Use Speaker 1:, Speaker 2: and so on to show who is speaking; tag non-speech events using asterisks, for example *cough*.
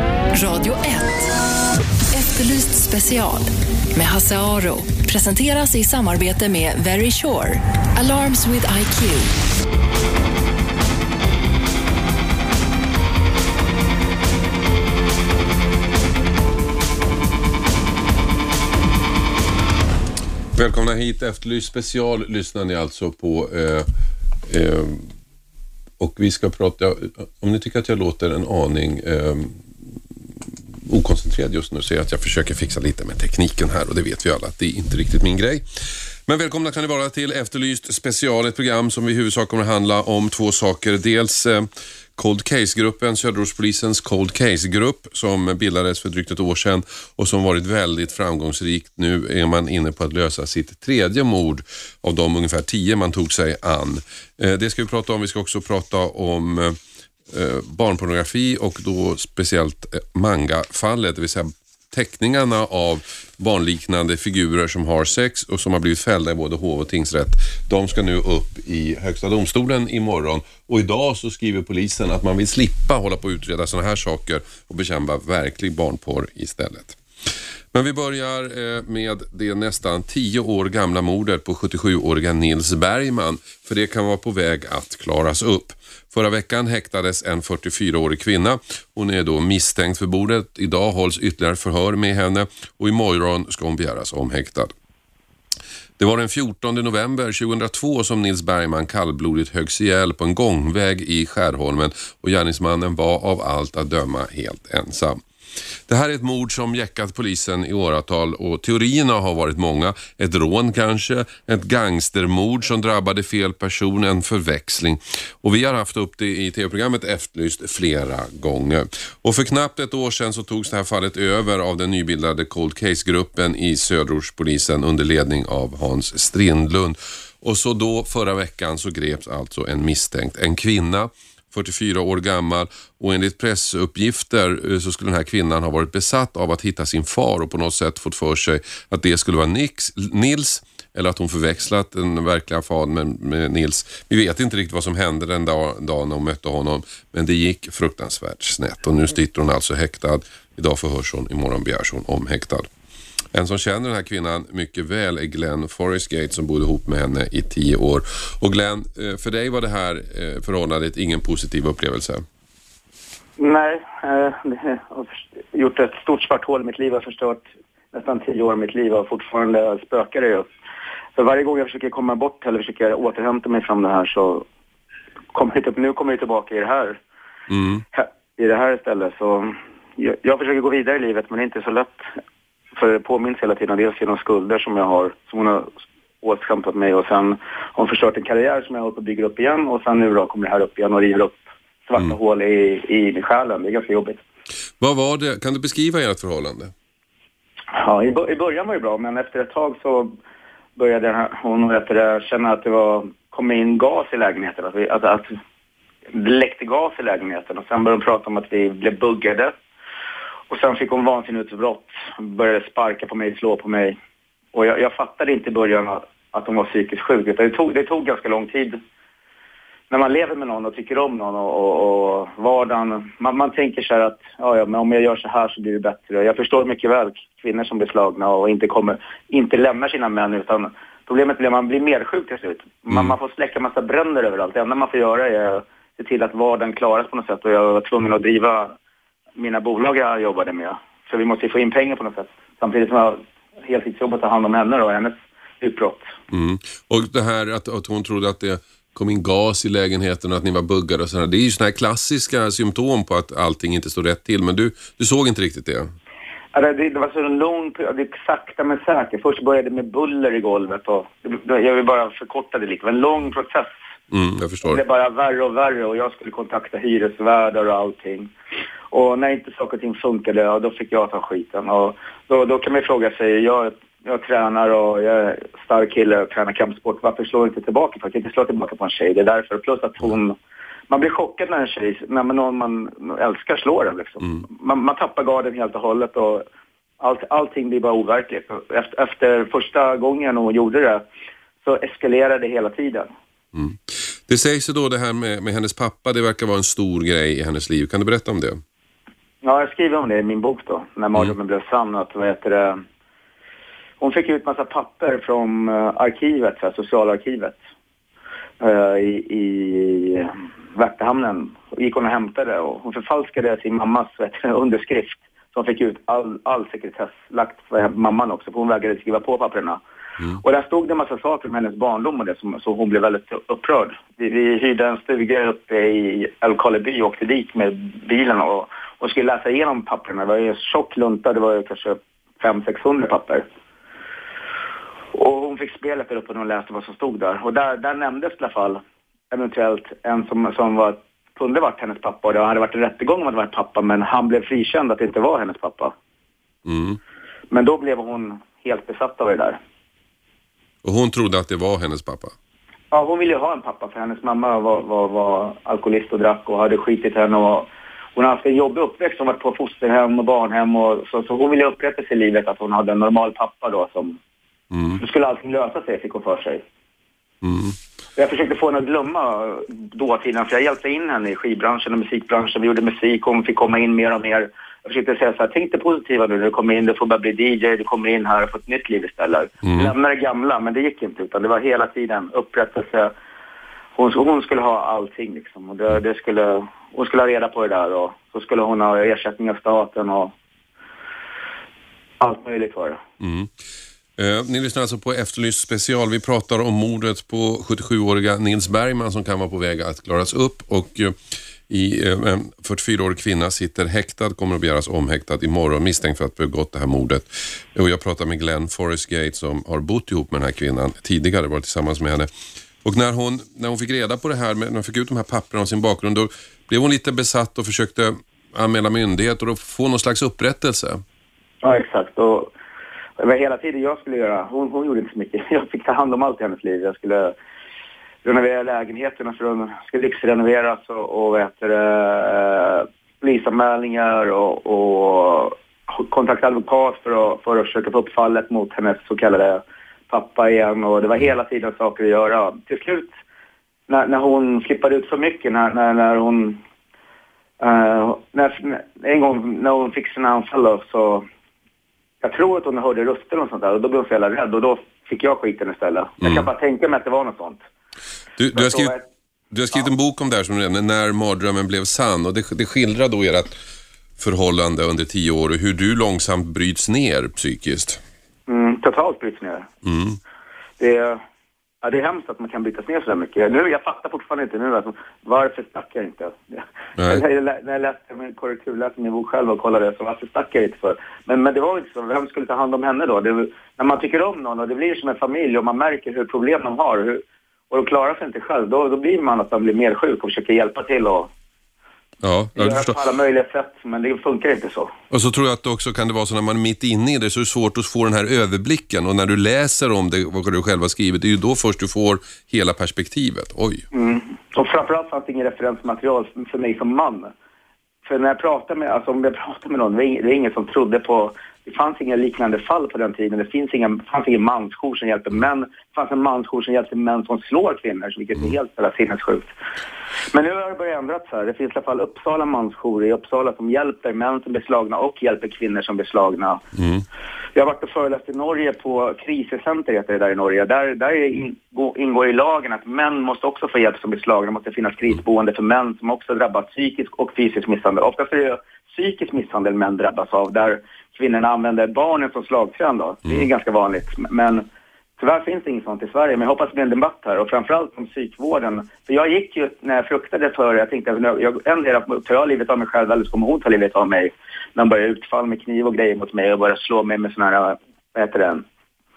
Speaker 1: Radio 1. Efterlyst special med Hasse Aro. Presenteras i samarbete med Very Sure. Alarms with IQ.
Speaker 2: Välkomna hit. Efterlyst special lyssnar ni alltså på. Eh, eh, och vi ska prata, om ni tycker att jag låter en aning eh, okoncentrerad just nu så är det att jag försöker fixa lite med tekniken här och det vet vi alla att det är inte riktigt min grej. Men välkomna kan ni vara till Efterlyst special, ett program som i huvudsak kommer att handla om två saker. Dels eh, Cold Case-gruppen, Söderortspolisens Cold Case-grupp som bildades för drygt ett år sedan och som varit väldigt framgångsrikt. Nu är man inne på att lösa sitt tredje mord av de ungefär tio man tog sig an. Eh, det ska vi prata om. Vi ska också prata om eh, eh, barnpornografi och då speciellt mangafallet, manga-fallet, det vill säga teckningarna av barnliknande figurer som har sex och som har blivit fällda i både hov och tingsrätt. De ska nu upp i Högsta domstolen imorgon och idag så skriver polisen att man vill slippa hålla på att utreda sådana här saker och bekämpa verklig barnporr istället. Men vi börjar eh, med det nästan tio år gamla mordet på 77-åriga Nils Bergman, för det kan vara på väg att klaras upp. Förra veckan häktades en 44-årig kvinna. Hon är då misstänkt för mordet. Idag hålls ytterligare förhör med henne och imorgon ska hon begäras omhäktad. Det var den 14 november 2002 som Nils Bergman kallblodigt höggs ihjäl på en gångväg i Skärholmen och gärningsmannen var av allt att döma helt ensam. Det här är ett mord som jäckat polisen i åratal och teorierna har varit många. Ett rån kanske, ett gangstermord som drabbade fel person, en förväxling. Och vi har haft upp det i tv-programmet Efterlyst flera gånger. Och för knappt ett år sedan så togs det här fallet över av den nybildade Cold Case-gruppen i Söderortspolisen under ledning av Hans Strindlund. Och så då förra veckan så greps alltså en misstänkt, en kvinna 44 år gammal och enligt pressuppgifter eh, så skulle den här kvinnan ha varit besatt av att hitta sin far och på något sätt fått för sig att det skulle vara Nix, Nils eller att hon förväxlat den verkliga fadern med, med, Nils. Vi vet inte riktigt vad som hände den dag, dagen hon mötte honom men det gick fruktansvärt snett och nu sitter hon alltså häktad. Idag förhörs hon, imorgon begärs hon omhäktad. En som känner den här kvinnan mycket väl är Glenn Forrestgate som bodde ihop med henne i tio år. Och Glenn, eh, för dig var det här eh, förhållandet ingen positiv upplevelse?
Speaker 3: Nej, eh, *laughs* jag har gjort ett stort svart hål i mitt liv. Jag har förstört nästan tio år av mitt liv och fortfarande spökar det ju. Så varje gång jag försöker komma bort eller försöker återhämta mig från det här så kommer det, nu kommer det tillbaka i det här. Mm. I det här istället. Så jag, jag försöker gå vidare i livet men det är inte så lätt. För det påminns hela tiden dels genom skulder som jag har, som hon har åsamkat mig och sen har hon förstört en karriär som jag håller på att bygga upp igen och sen nu då kommer det här upp igen och river upp svarta mm. hål i, i själen. Det är ganska jobbigt.
Speaker 2: Vad var det? Kan du beskriva ert förhållande?
Speaker 3: Ja, i, i början var det bra men efter ett tag så började hon det, känna att det var, kom in gas i lägenheten. Att, vi, att, att det läckte gas i lägenheten och sen började hon prata om att vi blev buggade och sen fick hon vansinnesutbrott, började sparka på mig, slå på mig. Och jag, jag fattade inte i början att, att hon var psykiskt sjuk. Det tog, det tog ganska lång tid. När man lever med någon och tycker om någon och, och, och vardagen, man, man tänker så här att ja, ja, men om jag gör så här så blir det bättre. Jag förstår mycket väl kvinnor som blir slagna och inte, kommer, inte lämnar sina män utan problemet blir att man blir mer sjuk till slut. Man, mm. man får släcka massa bränder överallt. Det enda man får göra är att se till att vardagen klaras på något sätt och jag var tvungen att driva mina bolag jag jobbade med. För vi måste ju få in pengar på något sätt. Samtidigt som jag heltidsjobbar och tar hand om henne och hennes utbrott.
Speaker 2: Mm. Och det här att, att hon trodde att det kom in gas i lägenheten och att ni var buggade och sådär. Det är ju sådana här klassiska symptom på att allting inte står rätt till. Men du, du såg inte riktigt det?
Speaker 3: Ja, det, det var så en lång det sakta men säkert. Först började det med buller i golvet och jag vill bara förkorta det lite. Det var en lång process.
Speaker 2: Mm, jag förstår. Det
Speaker 3: blev bara värre och värre och jag skulle kontakta hyresvärdar och allting. Och när inte saker och ting funkade, då fick jag ta skiten. Och då, då kan man fråga sig, jag, jag tränar och jag är stark kille och tränar kampsport. Varför slår jag inte tillbaka? För jag inte slå tillbaka på en tjej. Det är därför. Plus att hon... Man blir chockad när en tjej, när någon man älskar slår en liksom. Mm. Man, man tappar garden helt och hållet och allt, allting blir bara overkligt. Efter, efter första gången hon gjorde det så eskalerade det hela tiden.
Speaker 2: Mm. Det sägs ju då det här med, med hennes pappa, det verkar vara en stor grej i hennes liv. Kan du berätta om det?
Speaker 3: Ja, jag skriver om det i min bok då, när mardrömmen mm. blev sann. Att, vad heter det, hon fick ut massa papper från uh, arkivet, så här, socialarkivet, uh, i, i Värtahamnen. gick hon och hämtade och hon förfalskade sin mammas vet, underskrift. Så hon fick ut all, all sekretess lagt för mamman också, för hon vägrade skriva på papperna. Mm. Och där stod det en massa saker om hennes barndom och det, som, så hon blev väldigt upprörd. Vi, vi hyrde en stuga uppe i Älvkarleby och åkte dit med bilen och, och skulle läsa igenom papperna. Det var ju en tjock lunta, det var ju kanske 500-600 papper. Och hon fick spelet där uppe och hon läste vad som stod där. Och där, där nämndes i alla fall eventuellt en som, som var, kunde varit hennes pappa. Och det hade varit en rättegång om att det var pappa, men han blev frikänd att det inte var hennes pappa.
Speaker 2: Mm.
Speaker 3: Men då blev hon helt besatt av det där.
Speaker 2: Och hon trodde att det var hennes pappa?
Speaker 3: Ja, hon ville ju ha en pappa för hennes mamma var, var, var alkoholist och drack och hade skitit henne och hon har haft en jobbig uppväxt. Hon har varit på fosterhem och barnhem och så, så hon ville upprätta sig i livet att hon hade en normal pappa då som... Mm. Då skulle allting lösa sig, fick hon för sig.
Speaker 2: Mm.
Speaker 3: Jag försökte få henne att glömma dåtiden, för jag hjälpte in henne i skivbranschen och musikbranschen. Vi gjorde musik och hon fick komma in mer och mer. Jag försökte säga så här, tänk det positiva nu när du kommer in, du får börja bli DJ, du kommer in här och får ett nytt liv istället. Mm. Lämna det gamla, men det gick inte, utan det var hela tiden upprättelse. Hon, hon skulle ha allting liksom. Och det, det, skulle, hon skulle ha reda på det där och så skulle hon ha ersättning av staten och allt möjligt för det.
Speaker 2: Mm. Eh, ni lyssnar alltså på Efterlyst special. Vi pratar om mordet på 77-åriga Nils Bergman som kan vara på väg att klaras upp och eh, i, eh, en 44-årig kvinna sitter häktad, kommer att begäras omhäktad imorgon misstänkt för att ha begått det här mordet. Och jag pratar med Glenn Forrestgate som har bott ihop med den här kvinnan tidigare, varit tillsammans med henne. Och när hon, när hon fick reda på det här, när hon fick ut de här papperna om sin bakgrund, då blev hon lite besatt och försökte anmäla myndigheter och få någon slags upprättelse.
Speaker 3: Ja, exakt. Och det var hela tiden jag skulle göra. Hon, hon gjorde inte så mycket. *laughs* Jag fick ta hand om allt i hennes liv. Jag skulle renovera lägenheterna för de ska lyxrenoveras och, och vet eh, polisanmälningar och, och kontakta advokat för att, för att försöka få upp fallet mot hennes så kallade pappa igen och det var hela tiden saker att göra. Till slut när, när hon flippade ut för mycket, när, när, när hon uh, när, en gång när hon fick sina anfall så jag tror att hon hörde röster och sånt där och då blev hon så jävla rädd och då fick jag skiten istället. Mm. Jag kan mm. bara tänka mig att det var något sånt.
Speaker 2: Du, du har skrivit, du har skrivit en bok om det här som du nämnde, När mardrömmen blev sann och det, det skildrar då ert förhållande under tio år och hur du långsamt bryts ner psykiskt.
Speaker 3: Mm, totalt bryts ner.
Speaker 2: Mm.
Speaker 3: Det, är, ja, det är hemskt att man kan brytas ner så mycket. Nu, jag fattar fortfarande inte nu alltså, varför stack jag inte? Nej. *laughs* när jag läste min korrekturläste min bok själv och kollade så varför stack jag inte för? Men, men det var inte så, vem skulle ta hand om henne då? Det, när man tycker om någon och det blir som en familj och man märker hur problem de har, hur, och de klarar sig inte själv, då, då blir man att man blir mer sjuk och försöker hjälpa till och
Speaker 2: Ja, jag
Speaker 3: göra på alla möjliga sätt, men det funkar inte så.
Speaker 2: Och så tror jag att det också kan det vara så när man är mitt inne i det så är det svårt att få den här överblicken och när du läser om det, vad du själv har skrivit, det är ju då först du får hela perspektivet. Oj.
Speaker 3: Mm. Och framförallt fanns det ingen referensmaterial för mig som man. För när jag pratar med, alltså om jag pratar med någon, det är ingen som trodde på det fanns inga liknande fall på den tiden. Det finns inga, fanns ingen mansjour som hjälper män. Det fanns en mansjour som hjälpte män som slår kvinnor, vilket är helt jävla sinnessjukt. Men nu har det börjat ändras här. Det finns i alla fall Uppsala mansjour i Uppsala som hjälper män som blir slagna och hjälper kvinnor som blir slagna.
Speaker 2: Mm.
Speaker 3: Jag har varit och föreläst i Norge på kriscenter heter det där i Norge. Där, där ingår i lagen att män måste också få hjälp som blir slagna. Det måste finnas krisboende för män som också drabbats psykisk och fysisk misshandel. Oftast är det psykisk misshandel män drabbas av, där kvinnorna använder barnen som slagträn då. Det är mm. ganska vanligt. Men tyvärr finns det inget sånt i Sverige. Men jag hoppas det blir en debatt här och framförallt om psykvården. För jag gick ju när jag fruktade för, jag tänkte att jag, endera tar jag livet av mig själv eller så kommer hon ta livet av mig. När hon börjar utfall med kniv och grejer mot mig och börjar slå mig med såna här, vad heter det,